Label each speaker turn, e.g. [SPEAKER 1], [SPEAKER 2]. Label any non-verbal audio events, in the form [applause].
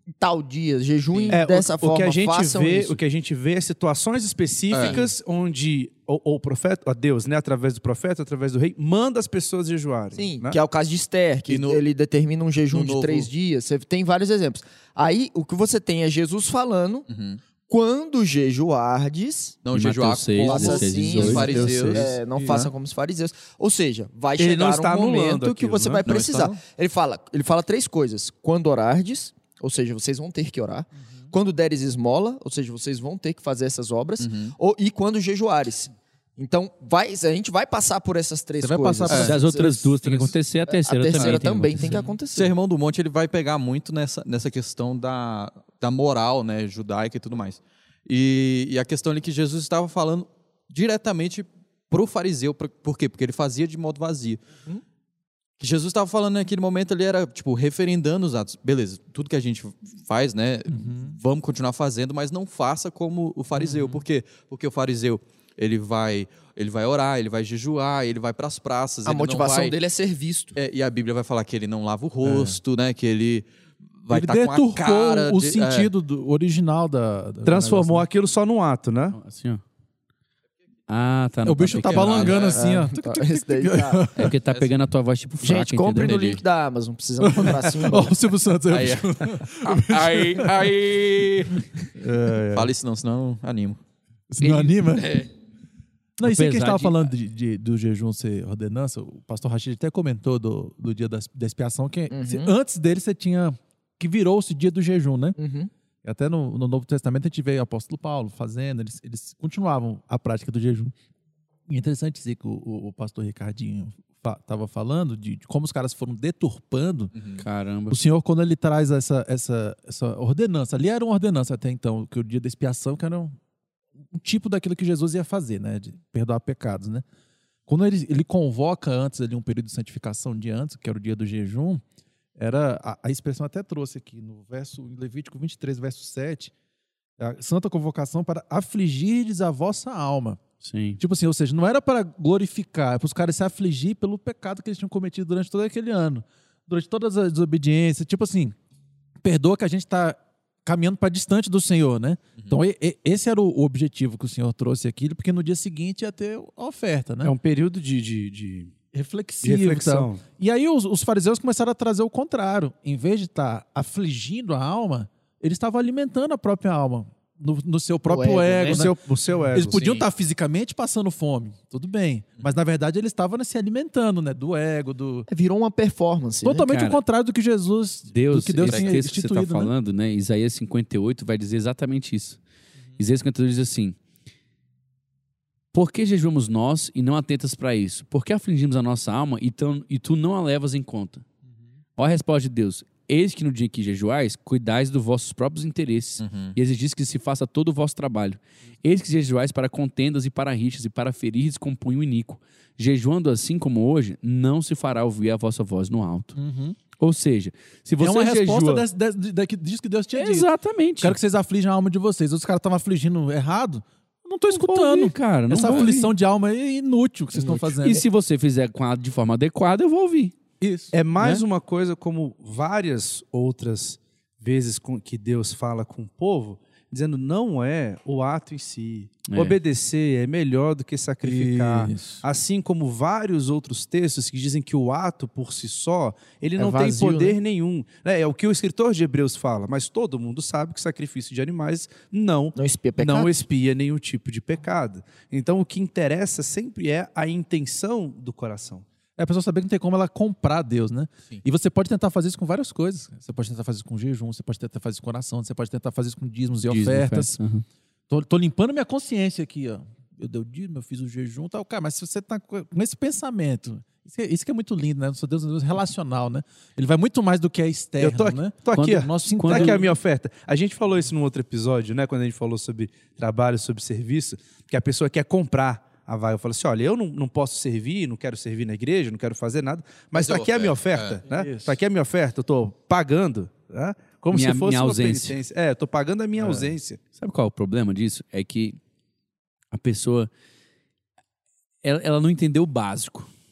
[SPEAKER 1] tal dia, jejuem
[SPEAKER 2] É, o-
[SPEAKER 1] dessa
[SPEAKER 2] o,
[SPEAKER 1] forma,
[SPEAKER 2] que a gente
[SPEAKER 1] façam
[SPEAKER 2] vê,
[SPEAKER 1] isso.
[SPEAKER 2] o que a gente vê é situações específicas
[SPEAKER 3] É.
[SPEAKER 2] onde ou, ou o profeta, a Deus, né, através do profeta, através do rei, manda as pessoas jejuarem.
[SPEAKER 1] Sim,
[SPEAKER 2] né?
[SPEAKER 1] que é o caso de Esther, que
[SPEAKER 4] E no-
[SPEAKER 1] ele determina um jejum
[SPEAKER 4] no
[SPEAKER 1] de
[SPEAKER 4] Novo-
[SPEAKER 1] três dias. Você tem vários exemplos. Aí o que você tem é Jesus falando Quando jejuardes,
[SPEAKER 4] Não
[SPEAKER 5] Mateus
[SPEAKER 4] jejuar
[SPEAKER 5] seis,
[SPEAKER 4] como
[SPEAKER 1] faça
[SPEAKER 5] dezesseis,
[SPEAKER 1] assim,
[SPEAKER 5] dezoito,
[SPEAKER 1] os
[SPEAKER 4] fariseus.
[SPEAKER 1] fariseus, é, não
[SPEAKER 4] E,
[SPEAKER 1] faça como os fariseus. Ou seja, vai
[SPEAKER 2] Ele não
[SPEAKER 1] chegar
[SPEAKER 2] está
[SPEAKER 1] um momento
[SPEAKER 2] anulando
[SPEAKER 1] que
[SPEAKER 2] aquilo,
[SPEAKER 1] você
[SPEAKER 2] né?
[SPEAKER 1] vai
[SPEAKER 4] Não,
[SPEAKER 1] precisar.
[SPEAKER 4] está-
[SPEAKER 1] Ele fala, ele fala três coisas: quando orardes, ou seja, vocês vão ter que orar. Quando deres esmola, ou seja, vocês vão ter que fazer essas obras. Ou, e quando jejuares. Então, vai, a gente vai passar por essas três
[SPEAKER 3] Você vai
[SPEAKER 1] coisas.
[SPEAKER 3] passar por-
[SPEAKER 5] Se É. as outras duas têm que acontecer, a
[SPEAKER 1] A
[SPEAKER 5] terceira,
[SPEAKER 1] terceira
[SPEAKER 5] também, né?
[SPEAKER 1] também tem que acontecer.
[SPEAKER 4] Sermão do Monte ele vai pegar muito nessa, nessa questão da, da moral né, judaica e tudo mais. E, e a questão ali que Jesus estava falando diretamente pro fariseu. pra- por quê? Porque ele fazia de modo vazio.
[SPEAKER 1] Uhum.
[SPEAKER 4] Que Jesus estava falando naquele momento ele era, tipo, referendando os atos. Beleza, tudo que a gente faz, né?
[SPEAKER 1] Uhum.
[SPEAKER 4] Vamos continuar fazendo, mas não faça como o fariseu. Por quê? Porque o fariseu, ele vai, ele vai orar, ele vai jejuar, ele vai para as praças.
[SPEAKER 1] A
[SPEAKER 4] ele não
[SPEAKER 1] motivação
[SPEAKER 4] vai-
[SPEAKER 1] dele é ser visto.
[SPEAKER 4] é, e a Bíblia vai falar que ele não lava o rosto, né? Que ele vai
[SPEAKER 3] ele
[SPEAKER 4] estar com
[SPEAKER 3] deturpou
[SPEAKER 4] a cara
[SPEAKER 3] o
[SPEAKER 4] de- é,
[SPEAKER 3] sentido do- original da. da-
[SPEAKER 2] Transformou
[SPEAKER 3] da-
[SPEAKER 2] aquilo só num ato, né?
[SPEAKER 5] Assim, ó. Ah, tá.
[SPEAKER 3] O bicho tá
[SPEAKER 5] pegando.
[SPEAKER 3] balangando
[SPEAKER 4] É,
[SPEAKER 3] assim, ó.
[SPEAKER 1] Tá, esse
[SPEAKER 3] [laughs]
[SPEAKER 1] daí tá.
[SPEAKER 5] É porque tá pegando a tua voz tipo fraca,
[SPEAKER 1] Gente, compre no
[SPEAKER 5] entendeu?
[SPEAKER 1] link da Amazon. Precisamos comprar assim.
[SPEAKER 3] Ó, o Silvio Santos tá. aí.
[SPEAKER 4] [laughs] Aí, é. aí, aí. Fala isso não, senão eu animo.
[SPEAKER 3] Isso
[SPEAKER 5] [laughs]
[SPEAKER 3] não anima? Não, isso aí que
[SPEAKER 5] É.
[SPEAKER 3] a gente
[SPEAKER 5] Apesar
[SPEAKER 3] tava
[SPEAKER 5] de-
[SPEAKER 3] falando de, de- do jejum ser ordenança, o pastor Rachid até comentou do, do dia da, da expiação, que
[SPEAKER 5] Uhum.
[SPEAKER 3] se- antes dele você tinha. que virou-se dia do jejum, né?
[SPEAKER 1] Uhum.
[SPEAKER 3] E Até no, no Novo Testamento a gente vê o apóstolo Paulo fazendo, eles, eles continuavam a prática do jejum. E é interessante dizer que o, o- o pastor Ricardinho estava falando de, de como os caras foram deturpando.
[SPEAKER 5] Caramba.
[SPEAKER 3] O senhor, quando ele traz essa, essa, essa ordenança, ali era uma ordenança até então, que o dia da expiação, que era um, um tipo daquilo que Jesus ia fazer, né? De perdoar pecados, né? Quando ele, ele convoca antes ali um período de santificação de antes, que era o dia do jejum, era a, a expressão até trouxe aqui no verso em Levítico 23, verso 7, a santa convocação para afligirdes a vossa alma.
[SPEAKER 5] Sim.
[SPEAKER 3] Tipo assim, ou seja, não era para glorificar, é para os caras se afligir pelo pecado que eles tinham cometido durante todo aquele ano, durante todas as desobediências. Tipo assim, perdoa que a gente está caminhando para distante do Senhor, né?
[SPEAKER 1] Uhum.
[SPEAKER 3] Então, e- e- esse era o objetivo que o Senhor trouxe aqui, porque no dia seguinte ia ter a oferta, né?
[SPEAKER 2] É um período de, de, de- de
[SPEAKER 1] então.
[SPEAKER 3] reflexivo. e tal.
[SPEAKER 2] reflexão.
[SPEAKER 3] E aí os, os fariseus começaram a trazer o contrário. Em vez de estar afligindo a alma, eles estavam alimentando a própria alma. No, no seu
[SPEAKER 1] ego,
[SPEAKER 3] próprio
[SPEAKER 1] né?
[SPEAKER 3] ego,
[SPEAKER 2] O
[SPEAKER 3] né?
[SPEAKER 2] seu, o seu ego.
[SPEAKER 3] Eles podiam
[SPEAKER 4] sim.
[SPEAKER 3] estar fisicamente passando fome, tudo bem. Mas na verdade eles estavam né, se alimentando, né? Do ego, do.
[SPEAKER 1] É, Virou uma performance. né?
[SPEAKER 3] Totalmente
[SPEAKER 5] cara?
[SPEAKER 3] o contrário do que Jesus.
[SPEAKER 5] Deus,
[SPEAKER 3] do que Deus
[SPEAKER 5] esse
[SPEAKER 3] tinha
[SPEAKER 5] texto que você
[SPEAKER 3] instituído.
[SPEAKER 5] está
[SPEAKER 3] né?
[SPEAKER 5] falando, né? Isaías 58 vai dizer exatamente isso.
[SPEAKER 3] Uhum.
[SPEAKER 5] Isaías 58 diz assim: Por que jejuamos nós e não atentas para isso? Por que afligimos a nossa alma e, tão- e tu não a levas em conta?
[SPEAKER 3] Uhum.
[SPEAKER 5] Olha a resposta de Deus: Eis que no dia em que jejuais, cuidais dos vossos próprios interesses
[SPEAKER 3] Uhum.
[SPEAKER 5] e exigis que se faça todo o vosso trabalho. Eis que jejuais para contendas e para rixas e para ferir com punho iníquo. Jejuando assim como hoje, não se fará ouvir a vossa voz no alto.
[SPEAKER 3] Uhum.
[SPEAKER 5] Ou seja, se você
[SPEAKER 3] é uma
[SPEAKER 5] jejua...
[SPEAKER 3] resposta desse, desse- de- daqui- disso que Deus tinha dito.
[SPEAKER 5] Exatamente.
[SPEAKER 3] Quero que vocês afligam a alma de vocês. Os caras estavam afligindo errado. eu Não estou
[SPEAKER 5] Vou
[SPEAKER 3] escutando.
[SPEAKER 5] ouvir, cara. não
[SPEAKER 3] Essa né?
[SPEAKER 5] vou
[SPEAKER 3] aflição de alma é inútil que vocês estão
[SPEAKER 5] ouvir.
[SPEAKER 3] fazendo.
[SPEAKER 5] E se você fizer com a- de forma adequada, eu vou ouvir.
[SPEAKER 3] Isso.
[SPEAKER 2] É mais
[SPEAKER 3] Né?
[SPEAKER 2] uma coisa como várias outras vezes com- que Deus fala com o povo, dizendo não é o ato em si.
[SPEAKER 5] É.
[SPEAKER 2] Obedecer é melhor do que sacrificar.
[SPEAKER 3] Isso.
[SPEAKER 2] Assim como vários outros textos que dizem que o ato por si só, ele
[SPEAKER 3] É
[SPEAKER 2] não
[SPEAKER 3] vazio,
[SPEAKER 2] tem poder nenhum. É, é o que o escritor de Hebreus fala, mas todo mundo sabe que o sacrifício de animais não
[SPEAKER 1] Não espia pecado.
[SPEAKER 2] não expia nenhum tipo de pecado. Então o que interessa sempre é a intenção do coração.
[SPEAKER 3] É a pessoa saber que não tem como ela comprar Deus, né?
[SPEAKER 4] Sim.
[SPEAKER 3] E você pode tentar fazer isso com várias coisas. Você pode tentar fazer isso com jejum, você pode tentar fazer isso com oração, você pode tentar fazer isso com dízimos e
[SPEAKER 5] Dízimo,
[SPEAKER 3] ofertas.
[SPEAKER 5] oferta. Uhum.
[SPEAKER 3] Tô, tô limpando minha consciência aqui, ó. Eu dei o dízimo, eu fiz o jejum e tal. Cara, mas se você tá com com esse pensamento, isso que, é- isso que é muito lindo, né? Nosso Deus é um Deus relacional, né? Ele vai muito mais do que é externo,
[SPEAKER 2] Eu tô aqui,
[SPEAKER 3] né?
[SPEAKER 2] tô aqui,
[SPEAKER 5] Quando-
[SPEAKER 2] ó.
[SPEAKER 3] O nosso
[SPEAKER 2] Tá
[SPEAKER 3] interno.
[SPEAKER 2] aqui a minha oferta. A gente falou isso num outro episódio, né? Quando a gente falou sobre trabalho, sobre serviço, que a pessoa quer comprar a vaga. Eu falo assim: olha, eu não, não posso servir, não quero servir na igreja, não quero fazer nada,
[SPEAKER 4] Mas
[SPEAKER 2] mas tá
[SPEAKER 4] eu
[SPEAKER 2] aqui a minha
[SPEAKER 4] oferto,
[SPEAKER 2] oferta, né?
[SPEAKER 3] Isso.
[SPEAKER 2] Tá aqui a minha oferta, eu tô pagando, né? Como
[SPEAKER 5] Minha-
[SPEAKER 2] se fosse
[SPEAKER 5] minha
[SPEAKER 2] uma
[SPEAKER 5] ausência.
[SPEAKER 2] penitência. É, eu tô pagando a minha ausência.
[SPEAKER 5] Sabe qual é o problema disso? É que a pessoa... Ela, ela não entendeu o básico.